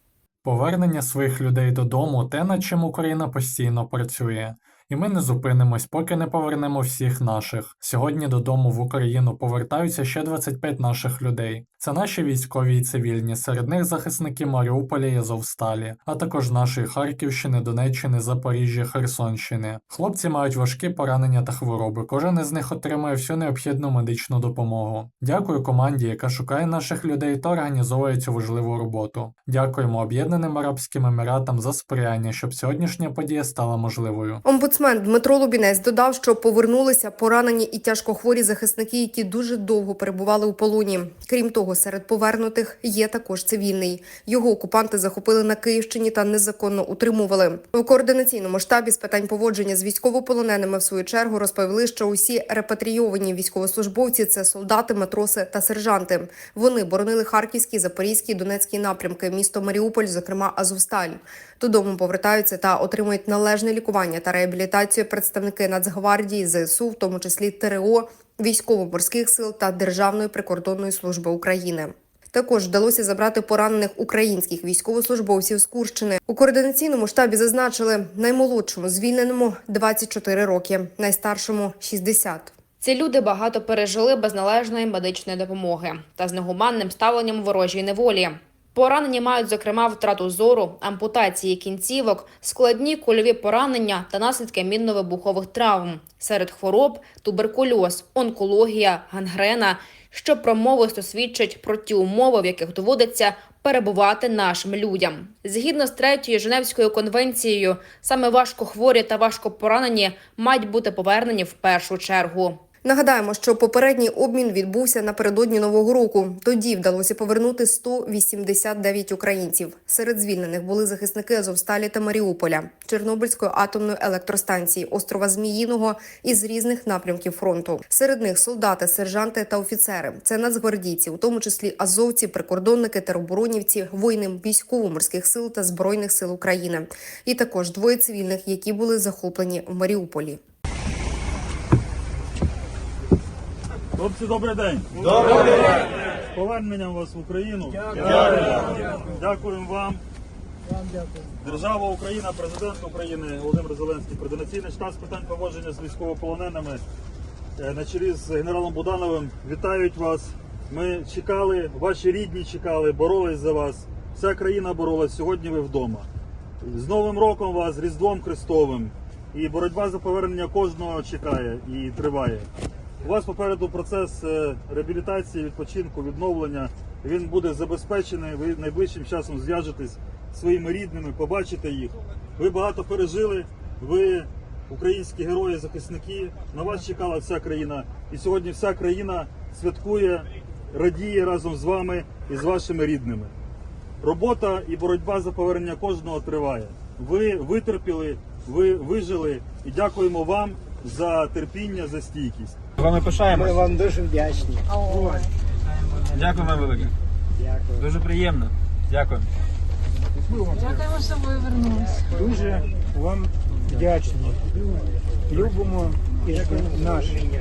Повернення своїх людей додому те, над чим Україна постійно працює. І ми не зупинимось, поки не повернемо всіх наших. Сьогодні додому в Україну повертаються ще 25 наших людей. Це наші військові і цивільні, серед них захисники Маріуполя і Азовсталі, а також нашої Харківщини, Донеччини, Запоріжжя, Херсонщини. Хлопці мають важкі поранення та хвороби. Кожен із них отримує всю необхідну медичну допомогу. Дякую команді, яка шукає наших людей та організовує цю важливу роботу. Дякуємо Об'єднаним Арабським Еміратам за сприяння, щоб сьогоднішня подія стала можливою. Омбудсмен Дмитро Лубінець додав, що повернулися поранені і тяжкохворі захисники, які дуже довго перебували у полоні. Крім того, серед повернутих є також цивільний. Його окупанти захопили на Київщині та незаконно утримували. У координаційному штабі з питань поводження з військовополоненими в свою чергу розповіли, що усі репатрійовані військовослужбовці це солдати, матроси та сержанти. Вони боронили Харківський, Запорізький, Донецький напрямки, місто Маріуполь, зокрема Азовсталь. Додому повертаються та отримують належне лікування та реабілітацію представники Нацгвардії, ЗСУ, в тому числі ТРО, військово-морських сил та Державної прикордонної служби України. Також вдалося забрати поранених українських військовослужбовців з Курщини. У координаційному штабі зазначили наймолодшому звільненому 24 роки, найстаршому 60. Ці люди багато пережили без належної медичної допомоги та з негуманним ставленням ворожій неволі. Поранені мають, зокрема, втрату зору, ампутації кінцівок, складні кульові поранення та наслідки мінно-вибухових травм. Серед хвороб туберкульоз, онкологія, гангрена, що промовисто свідчить про ті умови, в яких доводиться перебувати нашим людям. Згідно з третьою Женевською конвенцією, саме важкохворі та важкопоранені мають бути повернені в першу чергу. Нагадаємо, що попередній обмін відбувся напередодні нового року. Тоді вдалося повернути 189 українців. Серед звільнених були захисники Азовсталі та Маріуполя, Чорнобильської атомної електростанції, острова Зміїного і з різних напрямків фронту. Серед них солдати, сержанти та офіцери. Це нацгвардійці, у тому числі азовці, прикордонники, тероборонівці, воїни військово-морських сил та збройних сил України. І також двоє цивільних, які були захоплені в Маріуполі. Хлопці, добрий день. Добрий день. З поверненням вас в Україну. Дякую. Дякуємо вам. Держава Україна, президент України Володимир Зеленський, координаційний штаб з питань поводження з військовополоненими е, на чолі з генералом Будановим. Вітають вас. Ми чекали, ваші рідні чекали, боролись за вас. Вся країна боролась. Сьогодні ви вдома. З Новим роком вас, з Різдвом Христовим. І боротьба за повернення кожного чекає і триває. У вас попереду процес е, реабілітації, відпочинку, відновлення. Він буде забезпечений. Ви найближчим часом зв'яжетесь зі своїми рідними, побачите їх. Ви багато пережили. Ви українські герої, захисники. На вас чекала вся країна. І сьогодні вся країна святкує, радіє разом з вами і з вашими рідними. Робота і боротьба за повернення кожного триває. Ви витерпіли, ви вижили і дякуємо вам за терпіння, за стійкість. Вами пишаємось. Ми вам дуже вдячні. Дякую вам велике. Дякую. Дуже приємно. Дякую. Дякуємо, що ви вернулися. Дуже вам вдячні. Любимо.